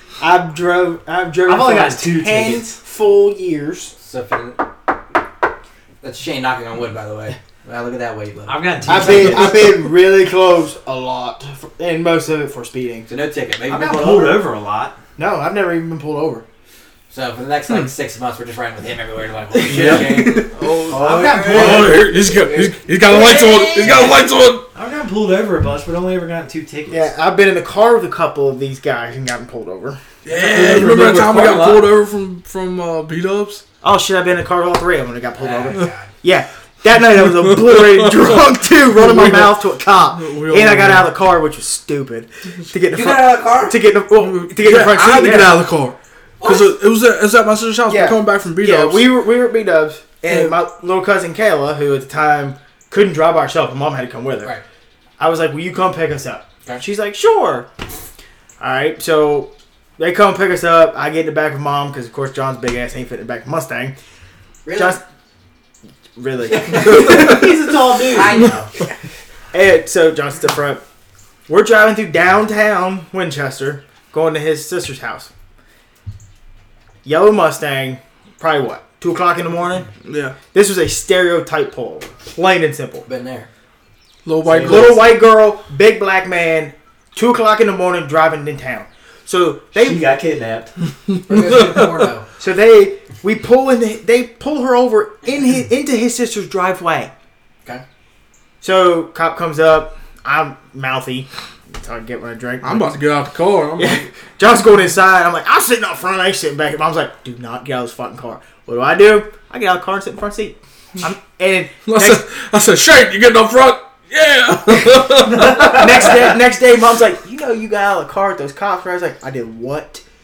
I've drove. I've driven. I've only for got two ten tickets. full years. So if you- that's Shane knocking on wood, by the way. Wow, look at that weight limit. I've gotten two I've been I've been really close a lot, for, and most of it for speeding. So no ticket. Maybe I've we'll got pull it pulled over. over a lot. No, I've never even been pulled over. So for the next like six months, we're just riding with him everywhere. Like, holy shit, okay. I've gotten pulled Oh, here- he's got he's, he's got the lights on. He's got the lights on. I've gotten pulled over a bunch, but only ever gotten two tickets. Yeah, I've been in the car with a couple of these guys and gotten pulled over. Yeah, you remember that time we got pulled over from from uh, beat ups? Oh shit! I've been in the car with all three of them and I got pulled Oh, over. God. Yeah, that night I was obliterated, drunk too, running my mouth to a cop, we all and I got know. out of the car, which was stupid. To get in the You got front, out of the car? to get in the, well, to get in the front I had seat. to yeah. get out of the car because it, it was at, it was at my sister's house. Yeah. We're coming back from beat Yeah, ups. we were we were at B Dubs, Yeah. and my little cousin Kayla, who at the time couldn't drive by herself, her mom had to come with her. Right. I was like, "Will you come pick us up?" Okay. She's like, "Sure." All right, so they come pick us up. I get in the back of mom because, of course, John's big ass ain't fit in the back of Mustang. Really? Just really. He's a tall dude. I know. And so John's at the front. We're driving through downtown Winchester, going to his sister's house. Yellow Mustang, probably what two o'clock in the morning. yeah, This was a stereotype pull, plain and simple. Been there. little white girl. Little white girl, big black man, two o'clock in the morning driving in town. So She they, got kidnapped. We're gonna do porno. so they, we pull in. The, they pull her over in his, into his sister's driveway. Okay. So cop comes up. I'm mouthy. That's how I get when I drink. I'm about to get out the car. I'm like, John's going inside. I'm like, I'm sitting up front. I ain't sitting back. And Mom's like, do not get out of this fucking car. What do I do? I get out of the car and sit in the front seat. I'm, and I said, I said, Shane, you getting up front? Yeah. next day, next day, mom's like, you know, you got out of the car with those cops, right? I was like, I did what?